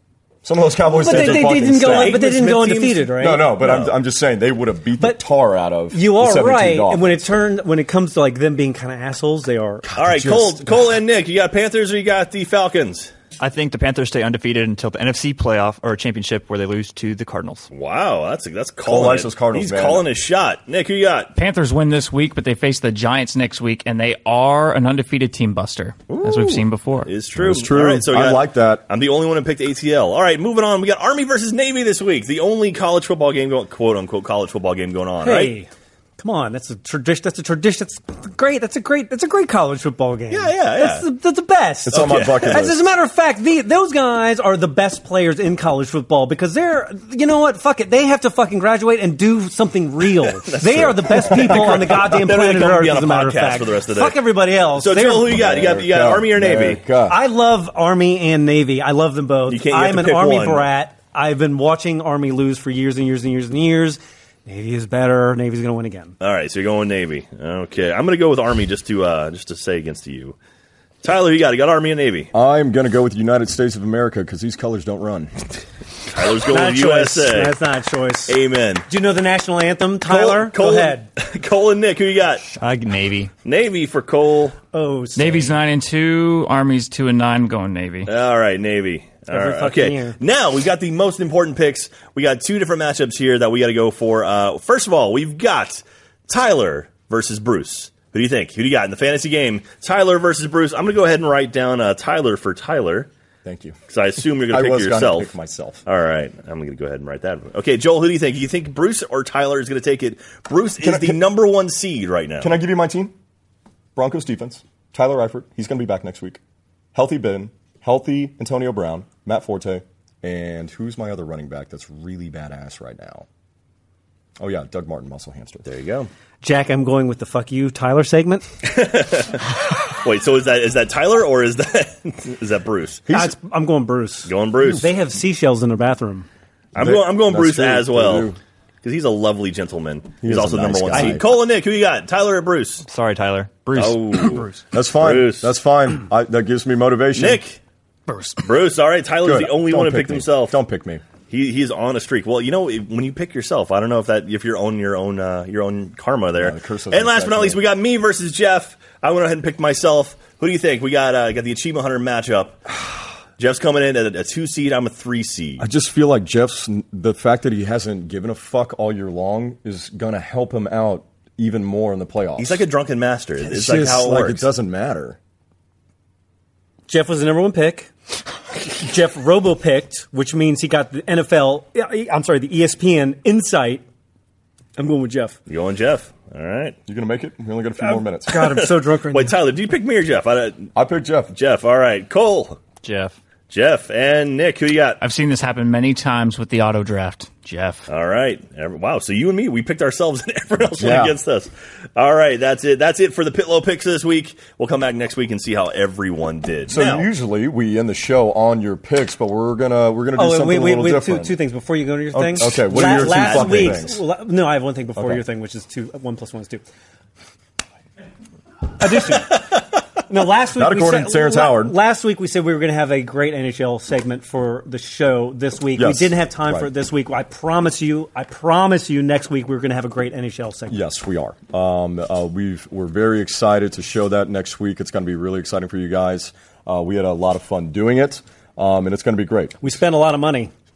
some of those Cowboys But they, teams. are they, fucking didn't go. stacked. Like, but they didn't go Aikman-Smith teams? undefeated, right? No, no, but No. I'm, I'm just saying they would have beat But the tar out of You the are 72 right. Dolphins. And when it turned, when it comes to like them being kind of assholes, they are. All right, Cole, Just- Cole and Nick, you got Panthers or you got the Falcons? I think the Panthers stay undefeated until the NFC playoff or championship where they lose to the Cardinals. Wow, that's that's calling. likes it. those Cardinals, He's man. calling his shot. Nick, who you got? Panthers win this week, but they face the Giants next week, and they are an undefeated team buster, as we've seen before. Is true. It's true. All right, so we I got- like that. I'm the only one who picked ATL. All right, moving on. We got Army versus Navy this week. The only college football game, going, quote unquote, college football game going on. Hey, Right? come on! That's a tradition. That's a tradition. That's great. That's a great. That's a great college football game. Yeah, yeah, yeah. That's the, that's the best. It's on my bucket As, as list. a matter of fact, the, those guys are the best players in college football because they're, you know what? Fuck it, they have to fucking graduate and do something real. they are the best people on the goddamn They're gonna planet come Earth. be on As a a matter of podcast fact, for the rest of the day. fuck everybody else. So, They're- Joel, who you got? You got, you got America, Army or Navy? America. I love Army and Navy. I love them both. You can't- you have I'm to an pick Army one. brat. I've been watching Army lose for years and years and years and years. Navy is better. Navy's going to win again. All right, so you're going Navy. Okay, I'm going to go with Army just to uh, just to say against you. Tyler, you got? You got Army and Navy. I'm going to go with the United States of America because these colors don't run. Tyler's going Not a with choice. USA. That's not a choice. Amen. Do you know the national anthem, Tyler? Cole, Go ahead. Cole and Nick, who you got? I Navy. Navy for Cole. Oh, Navy's nine and two, Army's two and nine. I'm going Navy. All right, Navy. All every right, fucking okay. year. Now we've got the most important picks. We got two different matchups here that we got to go for. Uh, first of all, we've got Tyler versus Bruce. Who do you think? Who do you got in the fantasy game? Tyler versus Bruce. I'm going to go ahead and write down uh, Tyler for Tyler Thank you. because I assume you're going I to pick was gonna yourself. pick myself. All right, I'm going to go ahead and write that. Okay, Joel, who do you think? You think Bruce or Tyler is going to take it? Bruce is I- the can- number one seed right now. Can I give you my team? Broncos defense. Tyler Eifert. He's going to be back next week. Healthy Ben. Healthy Antonio Brown. Matt Forte. And who's my other running back that's really badass right now? Oh yeah, Doug Martin, muscle hamster. There you go. Jack, I'm going with the fuck you Tyler segment. Wait, so is that is that Tyler or is that is that Bruce? Ah, it's- I'm going Bruce. Going Bruce. They have seashells in their bathroom. I'm going. I'm going That's Bruce true. as They well do. because he's a lovely gentleman. He he's is a also the number nice one. guy. seed. Cole and Nick, who you got? Tyler or Bruce? Sorry, Tyler. Bruce. Oh, That's fine. That's fine. I, that gives me motivation. Nick. Bruce. Bruce. All right. Tyler's Good. the only Don't one who pick picked me. himself. Don't pick me. He, he's on a streak. Well, you know, when you pick yourself, I don't know if that if you're on your own uh, your own karma there. curse of and last attraction. but not least, we got me versus Jeff. I went ahead and picked myself. Who do you think? We got uh, got the achievement hunter matchup. Jeff's coming in at a, a two seed. I'm a three seed. I just feel like Jeff's the fact that he hasn't given a fuck all year long is gonna help him out even more in the playoffs. He's like a drunken master. It's, It's like just how it like works. it doesn't matter. Jeff was the number one pick. Jeff robo picked, which means he got the NFL. yeah, eh, I'm sorry, the E ESPN insight. I'm going with Jeff. You going, Jeff? All right. You gonna make it? We only got a Uh, few more minutes. God, I'm so drunk right Wait, Tyler, do you pick me or Jeff? I, don't- I picked Jeff. Jeff. All right. Cole, Jeff. Jeff, and Nick. Who you got? I've seen this happen many times with the auto draft. Jeff. All right. Every- Wow. So you and me, we picked ourselves and everyone else Yeah. went against us. All right. That's it. That's it for the Pitlow picks this week. We'll come back next week and see how everyone did. So now, usually we end the show on your picks, but we're gonna we're gonna do oh, something wait, a wait, little wait two, different. two things before you go to your Oh, thing. okay, what are your two last fucking week's- things? la- no, I have one thing before Okay. your thing, which is two. One plus one is two. Addition. no, last week Not we according said- to Terrence la- Howard. Last week we said we were going to have a great NHL segment for the show. This week Yes, we didn't have time for right. it this week. I promise you, I promise you, next week we're going to have a great NHL segment. Yes, we are. Um, uh, we've we're very excited to show that next week. It's going to be really exciting for you guys. Uh, we had a lot of fun doing it, um, and it's going to be great. We spent a lot of money.